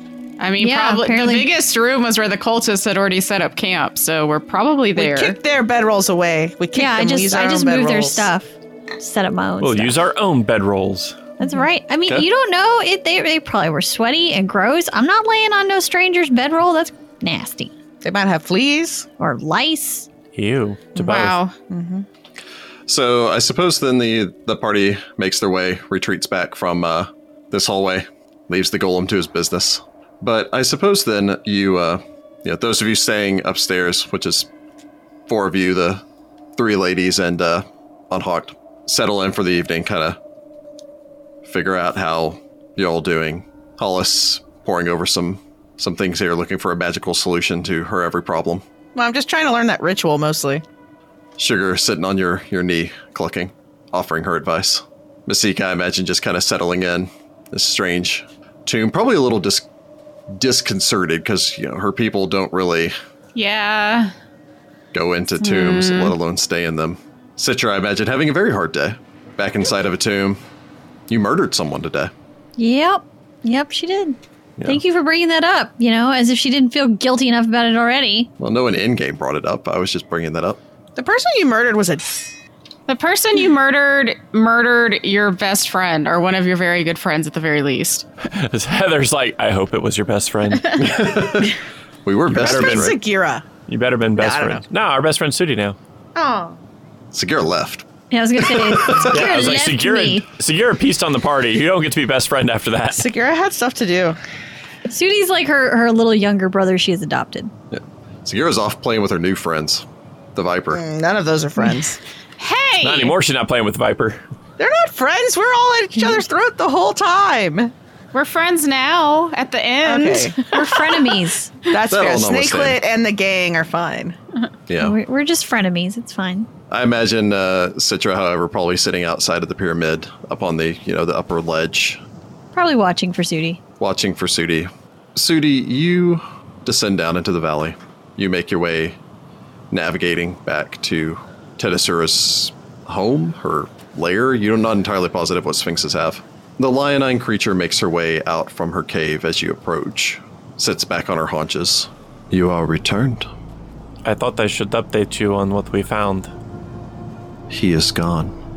I mean, Yeah, probably apparently- the biggest room was where the cultists had already set up camp, so we're probably there. We kicked their bedrolls away. We kicked yeah, I them. We just used our I own just moved their bedrolls. stuff, set up my own We'll stuff. use our own bedrolls. That's right. I mean, Okay. you don't know it. They they probably were sweaty and gross. I'm not laying on no stranger's bedroll. That's nasty They might have fleas. or lice. Ew. To wow. So I suppose then the the party makes their way, retreats back from uh, this hallway, leaves the golem to his business. But I suppose then you, uh, you know, those of you staying upstairs, which is four of you, the three ladies and uh, Unhawked, settle in for the evening, kind of figure out how you're all doing. Hollis pouring over some some things here, looking for a magical solution to her every problem. Well, I'm just trying to learn that ritual mostly. Sugar sitting on your, your knee, clucking, offering her advice. Masika, I imagine, just kind of settling in this strange tomb, probably a little dis- disconcerted because you know her people don't really Yeah. go into tombs, let alone stay in them. Citra, I imagine, having a very hard day back inside of a tomb. You murdered someone today. Yep, yep, she did. Thank you for bringing that up. You know, as if she didn't feel guilty enough about it already. Well, no one in game brought it up. I was just bringing that up. The person you murdered was a. The person you murdered murdered your best friend or one of your very good friends at the very least. Heather's like, I hope it was your best friend. We were best Best friend friends, right? Sagira. You better been best I don't friends. No, our best friend's Sudi now. Oh. Sagira left. Yeah, I was gonna say. Sagira Yeah, I was like, left Segura, me. Segura pieced on the party. You don't get to be best friend after that. Sagira had stuff to do. Sudi's like her her little younger brother she has adopted. Yeah. Sagira's off playing with her new friends, the Viper. Mm, None of those are friends. Hey! Not anymore. She's not playing with Viper. They're not friends. We're all at each other's throat the whole time. We're friends now at the end. Okay. We're frenemies. That That's fair. all almost Snakelet and the gang are fine. Yeah. we're, we're just frenemies. It's fine. I imagine uh, Citra, however, probably sitting outside of the pyramid, up on the you know the upper ledge, Probably watching for Sudi. watching for Sudi. Sudi, you descend down into the valley. You make your way, navigating back to Tedasura's home, her lair. You're not entirely positive what sphinxes have. The lionine creature makes her way out from her cave as you approach, sits back on her haunches. You are returned. I thought I should update you on what we found. He is gone.